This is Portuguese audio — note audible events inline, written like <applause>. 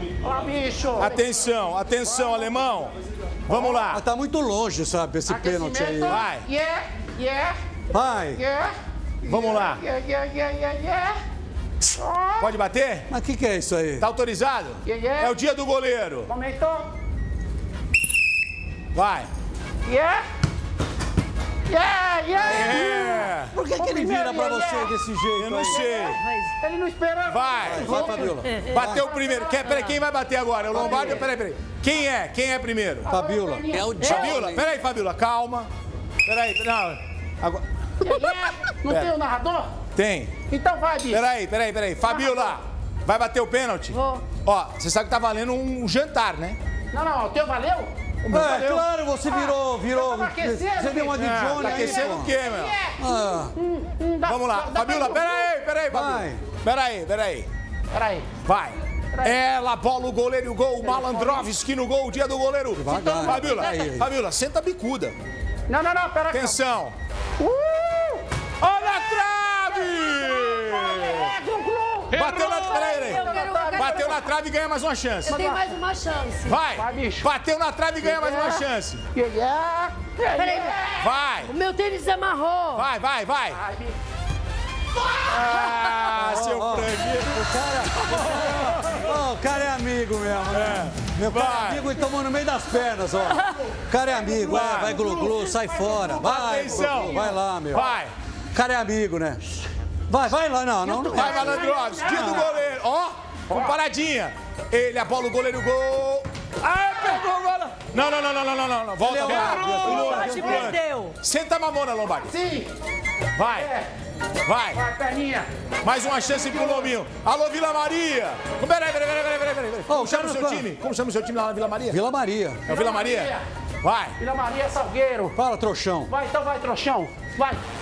Ó, bicho. Atenção, atenção, alemão. Vamos lá. Mas tá muito longe, sabe, esse pênalti aí. Vai. Yeah, yeah, Vai. yeah. Vamos lá. Yeah, yeah, yeah, yeah, Pode bater? Mas o que, que é isso aí? Tá autorizado? Yeah, yeah. É o dia do goleiro. Comentou? Vai. Yeah. Yeah, yeah. É. Por que, que ele vira pra você desse jeito Eu não sei. Mas, Ele não esperou. Vai. Vai, Fabiola. <laughs> Bateu primeiro. Quer, peraí, quem vai bater agora? É o Lombardi? Peraí, peraí. Quem é? Quem é primeiro? Fabiola. É o Fabiola? Johnny. Peraí, Fabiola, calma. Peraí, não. Agora, Yeah, yeah. Não tem o narrador? tem. Então vai, bicho. Peraí, peraí, peraí. Fabiola, vai bater o pênalti? Vou. Ó, você sabe que tá valendo um jantar, né? Não, não, o teu valeu? O meu É, valeu. claro, você virou, virou. tava aquecendo, Você deu uma de bicho. Ah, Johnny tá aí, aquecendo o quê, meu? Ah, Hum, dá- Vamos lá. dá- dá Fabiola, peraí, peraí, Fabiola. Peraí, peraí. Peraí. Vai. Ela, bola o goleiro e o gol. Malandrovski no gol, dia do goleiro. Devagar. Fabiola. Fabiola, senta a bicuda. Não, não, não, pera. Atenção. Uh! Na trave e ganha mais uma chance. eu tenho mais uma chance. Vai. Vai, bicho. Bateu na trave e ganha mais uma É. chance. Yeah. Yeah, Peraí. Vai. O meu tênis amarrou. Vai, vai, vai. Vai, bicho. Ah, seu ó. franguinho. o cara. Ó, o cara é amigo mesmo, né? Meu cara Vai. é amigo e tomou no meio das pernas, ó. O cara é amigo, Vai. é, vai glu-glu, sai fora. Vai, Atenção. glu-glu, vai lá, meu. Vai. O cara é amigo, né? Vai, vai lá, não, não. não Vai, é. Malandrovski. Dia do goleiro. Com paradinha. Ele, a bola, o goleiro, gol. Ah, pegou a bola. Não, não, não, não, não, não, não, não. Volta, é o volta. Lombardi perdeu. Senta a mamona, Lombardi. Sim. Vai. É. Vai. Vai, perninha. Mais uma chance pro Lominho. Alô, Vila Maria. Peraí, peraí, peraí, peraí, peraí, peraí. Como chama o seu time? Como chama o seu time lá na Vila Maria? Vila Maria. É o Vila Maria? Vai. Vila Maria Salgueiro. Fala, trouxão. Vai, então vai, trouxão. Vai.